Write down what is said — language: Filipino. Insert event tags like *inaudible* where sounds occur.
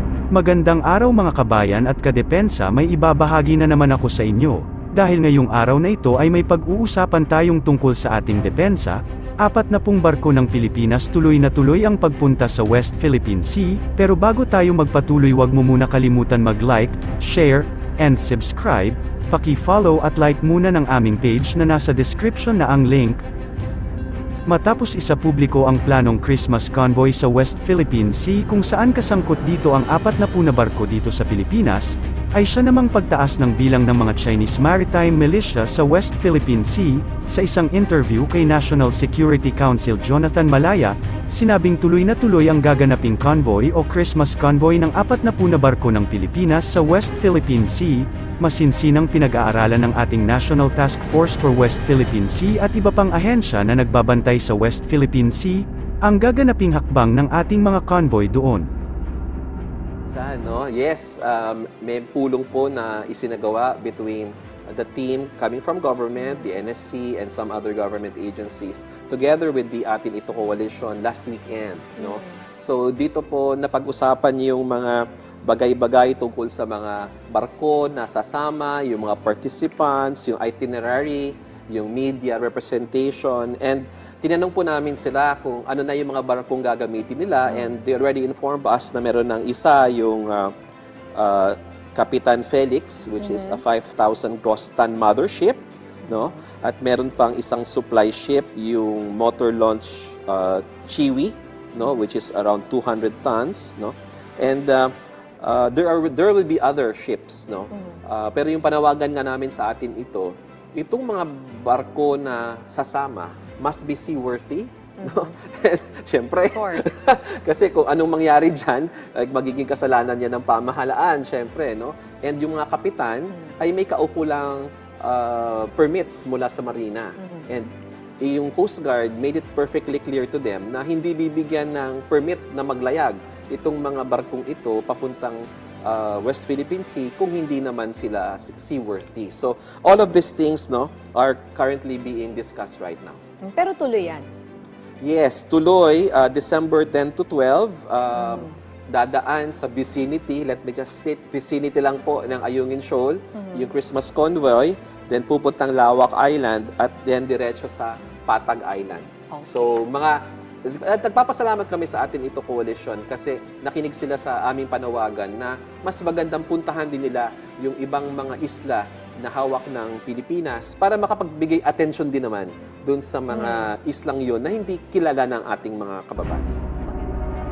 Magandang araw mga kabayan at kadepensa may ibabahagi na naman ako sa inyo. Dahil ngayong araw na ito ay may pag-uusapan tayong tungkol sa ating depensa, apat na pong barko ng Pilipinas tuloy na tuloy ang pagpunta sa West Philippine Sea, pero bago tayo magpatuloy wag mo muna kalimutan mag-like, share, and subscribe, paki-follow at like muna ng aming page na nasa description na ang link, Matapos isapubliko ang planong Christmas convoy sa West Philippine Sea kung saan kasangkot dito ang apat na puna barko dito sa Pilipinas, ay siya namang pagtaas ng bilang ng mga Chinese Maritime Militia sa West Philippine Sea, sa isang interview kay National Security Council Jonathan Malaya, sinabing tuloy na tuloy ang gaganaping convoy o Christmas convoy ng apat na puna barko ng Pilipinas sa West Philippine Sea, masinsinang pinag-aaralan ng ating National Task Force for West Philippine Sea at iba pang ahensya na nagbabantay sa West Philippine Sea, ang gaganaping hakbang ng ating mga convoy doon. Ano, yes, um, may pulong po na isinagawa between the team coming from government, the NSC, and some other government agencies, together with the Atin Ito Coalition last weekend. No? So dito po napag-usapan yung mga bagay-bagay tungkol sa mga barko na sasama, yung mga participants, yung itinerary, yung media representation, and tinanong po namin sila kung ano na yung mga barkong gagamitin nila and they already informed us na meron ng isa yung uh, uh, Kapitan Felix which is a 5,000 gross ton mothership no? At meron pang isang supply ship yung motor launch uh, Chiwi no? Which is around 200 tons no? And uh, uh, there are there will be other ships no? Uh, pero yung panawagan nga namin sa atin ito itong mga barko na sasama must be seaworthy. No? Siyempre. Of course. *laughs* kasi kung anong mangyari dyan, like, magiging kasalanan yan ng pamahalaan, siyempre. No? And yung mga kapitan ay may kaukulang uh, permits mula sa marina. And yung Coast Guard made it perfectly clear to them na hindi bibigyan ng permit na maglayag itong mga barkong ito papuntang uh, West Philippine Sea kung hindi naman sila seaworthy. So all of these things no are currently being discussed right now. Pero tuloy yan. Yes, tuloy uh, December 10 to 12 um, dadaan sa vicinity, let me just state vicinity lang po ng Ayungin Shoal, yung Christmas convoy, then pupuntang Lawak Island at then diretso sa Patag Island. Okay. So mga at nagpapasalamat kami sa atin ito coalition kasi nakinig sila sa aming panawagan na mas magandang puntahan din nila yung ibang mga isla na hawak ng Pilipinas para makapagbigay attention din naman doon sa mga islang yon na hindi kilala ng ating mga kababayan.